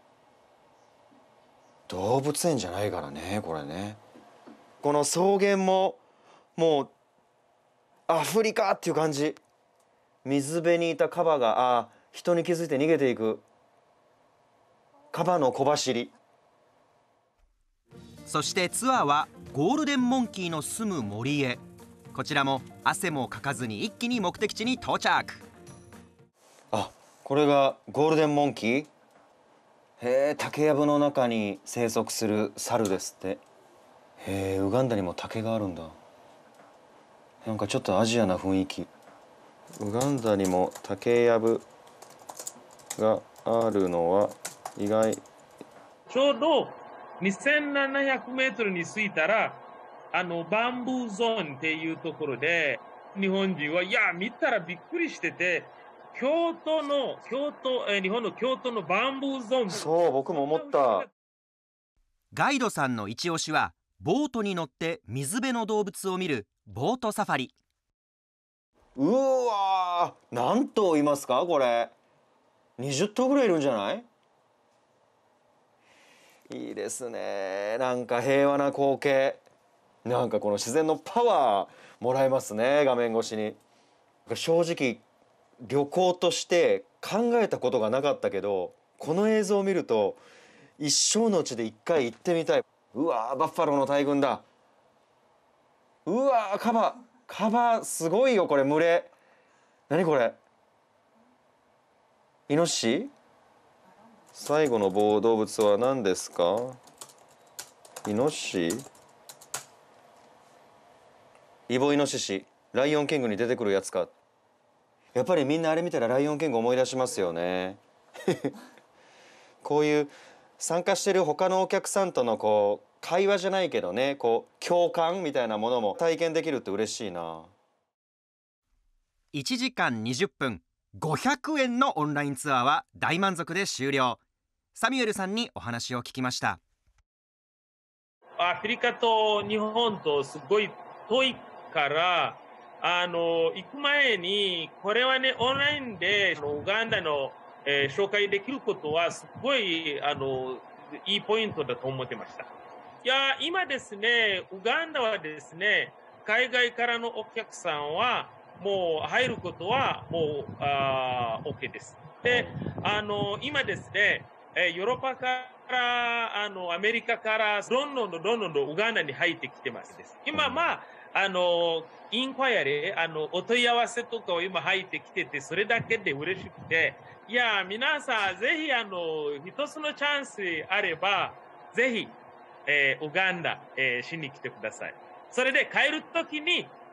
動物園じゃないからねこれね。この草原ももうアフリカっていう感じ。水辺にいたカバがあ人に気づいて逃げていく。カバの小走り。そしてツアーはゴールデンモンキーの住む森へ。こちらも汗もかかずに一気に目的地に到着。あこれがゴールデンモンキー？へえ竹やぶの中に生息する猿ですって。へえウガンダにも竹があるんだ。なんかちょっとアジアな雰囲気。ウガンダにも竹やぶがあるのは意外。ちょうど2700メートルに着いたら、あの、バンブーゾーンっていうところで、日本人は、いや、見たらびっくりしてて、京都の、京都、えー日本の京都のバンブーゾーン。そう僕も思った。ガイドさんの一押しはボートに乗って水辺の動物を見るボートサファリ。うわー何頭いますかこれ。20頭ぐらいいるんじゃない？いいですね。なんか平和な光景。なんかこの自然のパワーもらえますね画面越しに。正直旅行として考えたことがなかったけどこの映像を見ると一生のうちで一回行ってみたい。うわーバッファローの大群だ。うわーカバカバすごいよこれ群れ。何これ？イノシシ？最後の棒動物は何ですか？イノシシ？イボイノシシ。ライオンキングに出てくるやつか。やっぱりみんなあれ見たらライオンキング思い出しますよね。こういう参加してる他のお客さんとのこう会話じゃないけどね。こう共感みたいなものも体験できるって嬉しいな。1時間20分。500円のオンラインツアーは大満足で終了。サミュエルさんにお話を聞きましたアフリカと日本とすごい遠いからあの行く前にこれはねオンラインでウガンダの、えー、紹介できることはすごいあのいいポイントだと思ってましたいや今ですねウガンダはですね海外からのお客さんはもう入ることはもうあ OK です。で、あの今ですね、えヨーロッパからあのアメリカからどんどんどんどんどんウガンダに入ってきてますです。今まああのインクワイアリーあのお問い合わせとかを今入ってきててそれだけで嬉しくていや皆さんぜひあの一つのチャンスあればぜひ、えー、ウガンダ、えー、しに来てください。それで帰るときに